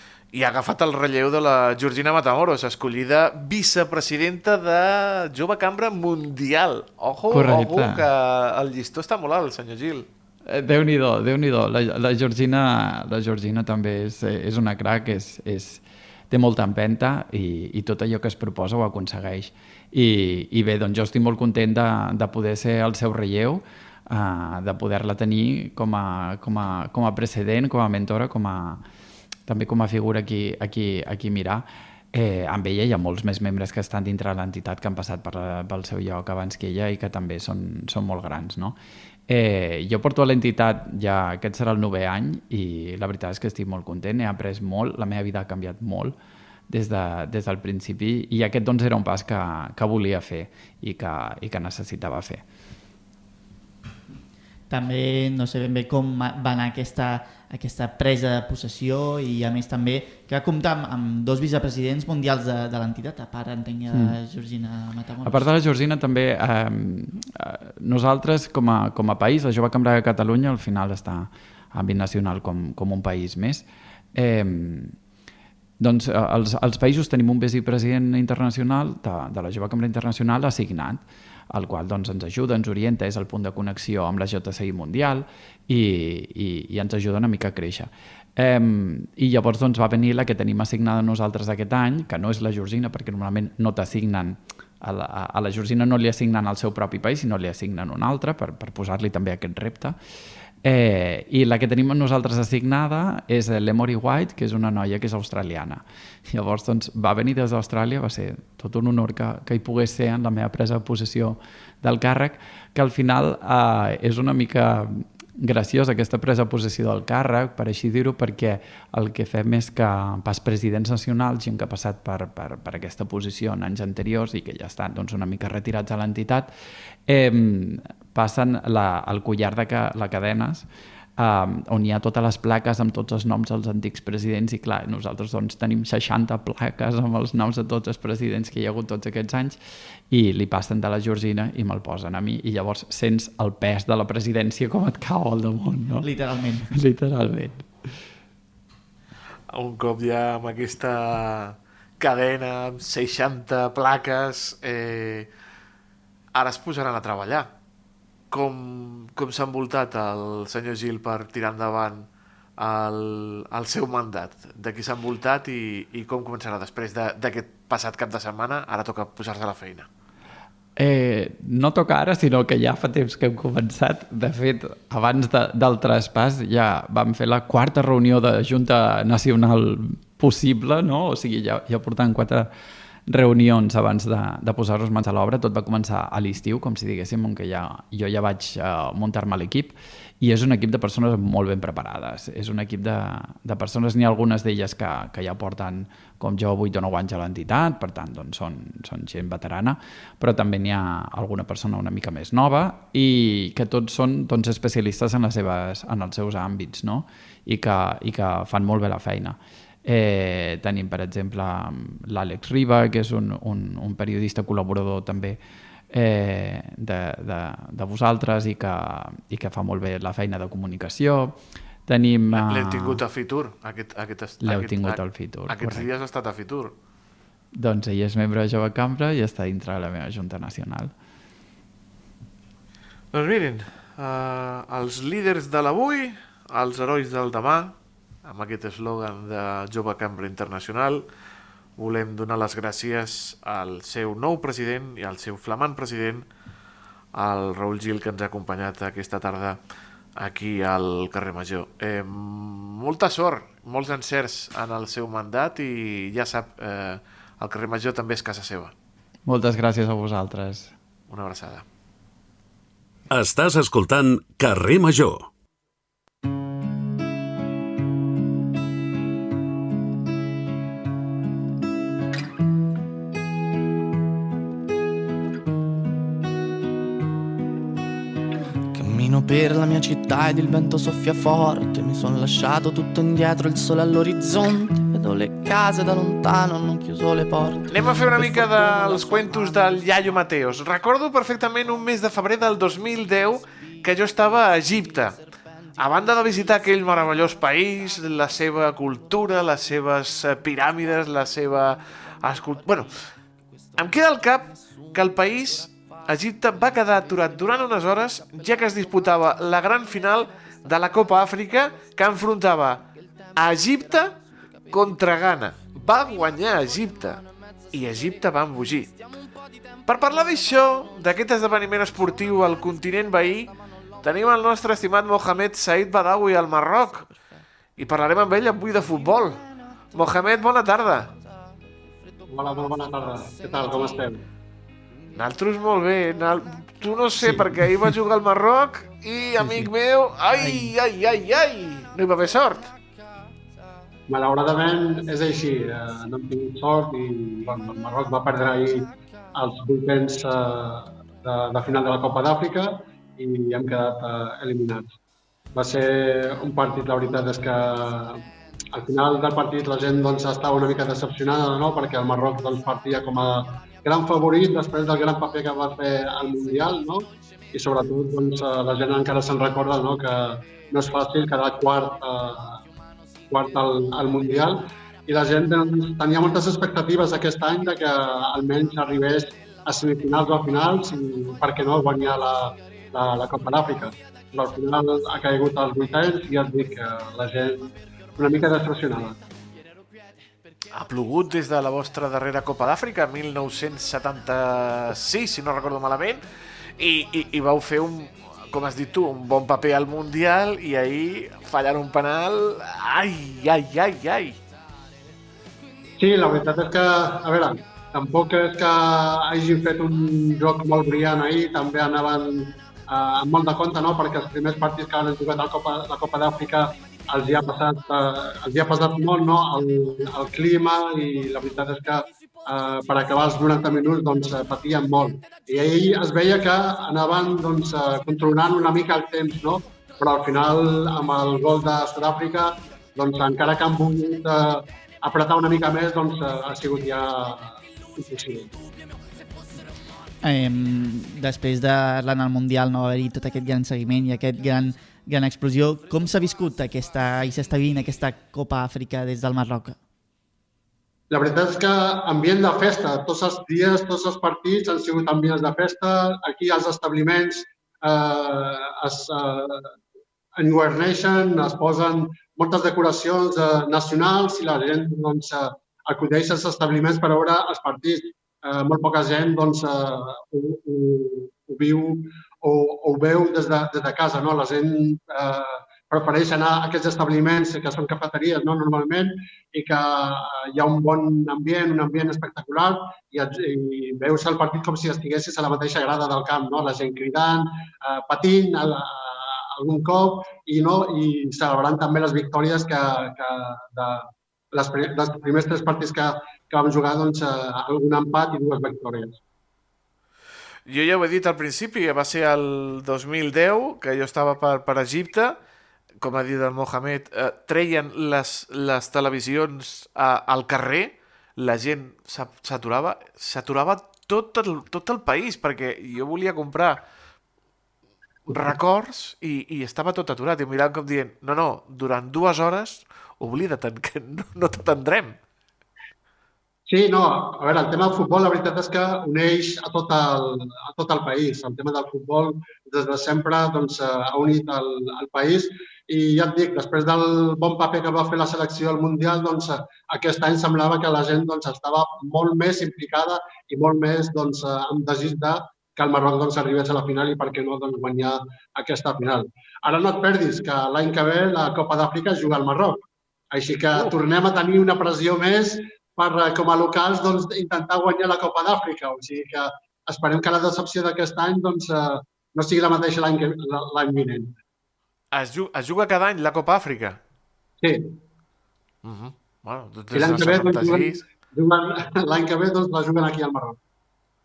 i ha agafat el relleu de la Georgina Matamoros, escollida vicepresidenta de Jove Cambra Mundial. Ojo, Correcte. ojo, que el llistó està molt alt, senyor Gil. Eh, Déu-n'hi-do, déu nhi déu la, la, Georgina, la Georgina també és, eh, és una crac, és, és, té molta empenta i, i tot allò que es proposa ho aconsegueix. I, i bé, doncs jo estic molt content de, de poder ser el seu relleu, uh, de poder-la tenir com a, com, a, com a precedent, com a mentora, com a, també com a figura aquí, aquí, aquí mirar. Eh, amb ella hi ha molts més membres que estan dintre de l'entitat que han passat per, pel seu lloc abans que ella i que també són, són molt grans. No? Eh, jo porto a l'entitat ja, aquest serà el novè any i la veritat és que estic molt content, he après molt, la meva vida ha canviat molt des, de, des del principi i aquest doncs era un pas que, que volia fer i que, i que necessitava fer. També no sé ben bé com va anar aquesta, aquesta presa de possessió i a més també que va comptar amb, amb dos vicepresidents mundials de, de l'entitat, a part entenc de mm. Georgina Matamoros. A part de la Georgina, també eh, nosaltres, com a, com a país, la Jove Cambra de Catalunya, al final està àmbit nacional com, com un país més, eh, doncs eh, els, els països tenim un vicepresident internacional de, de la Jove Cambra Internacional assignat, el qual doncs, ens ajuda, ens orienta, és el punt de connexió amb la JCI Mundial i, i, i ens ajuda una mica a créixer. Eh, I llavors doncs, va venir la que tenim assignada nosaltres aquest any, que no és la Georgina, perquè normalment no t'assignen a la, a la Georgina no li assignen al seu propi país, sinó li assignen un altre per, per posar-li també aquest repte. Eh, I la que tenim nosaltres assignada és l'Emory White, que és una noia que és australiana. Llavors, doncs, va venir des d'Austràlia, va ser tot un honor que, que hi pogués ser en la meva presa de possessió del càrrec, que al final eh, és una mica graciosa aquesta presa de possessió del càrrec, per així dir-ho, perquè el que fem és que pas presidents nacionals, gent que ha passat per, per, per aquesta posició en anys anteriors i que ja estan doncs, una mica retirats a l'entitat, eh, passen la, el collar de la cadenes um, on hi ha totes les plaques amb tots els noms dels antics presidents i clar, nosaltres doncs, tenim 60 plaques amb els noms de tots els presidents que hi ha hagut tots aquests anys i li passen de la Georgina i me'l posen a mi i llavors sents el pes de la presidència com et cau al damunt, no? Literalment. Literalment. Un cop ja amb aquesta cadena, amb 60 plaques, eh, ara es posaran a treballar. Com, com s'ha envoltat el senyor Gil per tirar endavant el, el seu mandat? De qui s'ha envoltat i, i com començarà després de- d'aquest passat cap de setmana? Ara toca posar-se a la feina. Eh, no toca ara, sinó que ja fa temps que hem començat. De fet, abans de, del traspàs ja vam fer la quarta reunió de Junta Nacional possible, no? O sigui, ja, ja portant quatre reunions abans de, de posar-nos mans a l'obra. Tot va començar a l'estiu, com si diguéssim, on que ja, jo ja vaig uh, muntar-me l'equip i és un equip de persones molt ben preparades. És un equip de, de persones, n'hi ha algunes d'elles que, que ja porten, com jo, 8 o 9 anys a l'entitat, per tant, doncs, són, són gent veterana, però també n'hi ha alguna persona una mica més nova i que tots són doncs, especialistes en, les seves, en els seus àmbits no? I, que, i que fan molt bé la feina. Eh, tenim, per exemple, l'Àlex Riba, que és un, un, un periodista col·laborador també eh, de, de, de vosaltres i que, i que fa molt bé la feina de comunicació. Tenim... eh, L'hem tingut a Fitur. Aquest, aquest, est- L'heu tingut a- al Fitur, Aquests correcte. dies ha estat a Fitur. Doncs ell és membre de Jove Cambra i està dintre de la meva Junta Nacional. Doncs mirin, uh, els líders de l'avui, els herois del demà, amb aquest eslògan de Jove Cambra Internacional, volem donar les gràcies al seu nou president i al seu flamant president, el Raül Gil, que ens ha acompanyat aquesta tarda aquí al carrer Major. Eh, molta sort, molts encerts en el seu mandat i ja sap, eh, el carrer Major també és casa seva. Moltes gràcies a vosaltres. Una abraçada. Estàs escoltant Carrer Major. Cammino per la mia città ed il vento soffia forte. Mi sono lasciato tutto indietro, il sole all'orizzonte. Vedo le case da lontano, hanno chiuso le porte. Anem a fer una mica dels cuentos del Iaio Mateos. Recordo perfectament un mes de febrer del 2010 que jo estava a Egipte. A banda de visitar aquell meravellós país, la seva cultura, les seves eh, piràmides, la seva. Bueno, em queda al cap que el país, Egipte, va quedar aturat durant unes hores ja que es disputava la gran final de la Copa Àfrica que enfrontava a Egipte contra Ghana. Va guanyar Egipte i Egipte va embogir. Per parlar d'això, d'aquest esdeveniment esportiu al continent veí, tenim el nostre estimat Mohamed Said Badawi al Marroc i parlarem amb ell avui de futbol. Mohamed, bona tarda. Hola, bona tarda. Què tal, com estem? Naltros molt bé. Nal... Tu no sé, sí. perquè ahir va jugar al Marroc i, amic sí. meu, ai, ai, ai, ai, no hi va haver sort. Malauradament és així. Eh, no hem tingut sort i bueno, el Marroc va perdre ahir els vuitens eh, de, de final de la Copa d'Àfrica i hem quedat eh, eliminats. Va ser un partit, la veritat és que al final del partit la gent doncs, estava una mica decepcionada no? perquè el Marroc doncs, partia com a gran favorit després del gran paper que va fer al Mundial no? i sobretot doncs, eh, la gent encara se'n recorda no? que no és fàcil quedar quart eh, quart al, al Mundial i la gent doncs, tenia moltes expectatives aquest any de que almenys arribés a semifinals o a finals i, per què no, guanyar la, la, la Copa d'Àfrica. Però al final ha caigut als vuitens i ja et dic que la gent una mica decepcionada. Ha plogut des de la vostra darrera Copa d'Àfrica, 1976, si no recordo malament, i, i, i vau fer un, com has dit tu, un bon paper al Mundial i ahir fallar un penal... Ai, ai, ai, ai! Sí, la veritat és que, a veure, tampoc és que hagin fet un joc molt brillant ahir, també anaven eh, amb molt de compte, no? perquè els primers partits que han jugat la Copa, la Copa d'Àfrica els hi ha passat, eh, els hi ha passat molt no? el, el clima i la veritat és que eh, per acabar els 90 minuts doncs, eh, patien molt. I ahir es veia que anaven doncs, eh, controlant una mica el temps, no? però al final, amb el gol de Sud-àfrica, doncs, encara que han volgut eh, apretar una mica més, doncs, eh, ha sigut ja impossible. Eh, després de l'anar al Mundial no va haver-hi tot aquest gran seguiment i aquest gran, gran explosió. Com s'ha viscut aquesta, i s'està vivint aquesta Copa Àfrica des del Marroc? La veritat és que ambient de festa, tots els dies, tots els partits han sigut ambients de festa. Aquí als establiments eh, es eh, enguerneixen, es posen moltes decoracions eh, nacionals i la gent doncs, eh, acudeix als establiments per veure els partits. Eh, molt poca gent doncs, eh, ho, ho, ho viu o, o veu des de, des de casa. No? La gent eh, prefereix anar a aquests establiments que són cafeteries no, normalment i que eh, hi ha un bon ambient, un ambient espectacular i, i veus el partit com si estiguessis a la mateixa grada del camp, no? la gent cridant, eh, patint a, a, algun cop i, no, i celebrant també les victòries que, que de les, les primers tres partits que, que vam jugar, doncs, eh, algun empat i dues victòries. Jo ja ho he dit al principi, va ser el 2010, que jo estava per, per Egipte, com ha dit el Mohamed, eh, treien les, les televisions a, al carrer, la gent s'aturava, s'aturava tot el, tot el país, perquè jo volia comprar records i, i estava tot aturat. I mirant com dient, no, no, durant dues hores oblida't, que no, no t'atendrem. Sí, no, a veure, el tema del futbol, la veritat és que uneix a tot el, a tot el país. El tema del futbol, des de sempre, doncs, ha unit el, el país i ja et dic, després del bon paper que va fer la selecció al Mundial, doncs, aquest any semblava que la gent doncs, estava molt més implicada i molt més doncs, amb desig de que el Marroc doncs, arribés a la final i per què no doncs, guanyar aquesta final. Ara no et perdis que l'any que ve la Copa d'Àfrica es juga al Marroc. Així que tornem a tenir una pressió més per, com a locals, doncs, intentar guanyar la Copa d'Àfrica. O sigui que esperem que la decepció d'aquest any doncs, no sigui la mateixa l'any vinent. Es juga, es juga cada any la Copa Àfrica? Sí, Uh -huh. Bueno, i l'any que ve, doncs, 76, juguen, juguen- l'any que ve doncs, la juguen aquí al Marroc.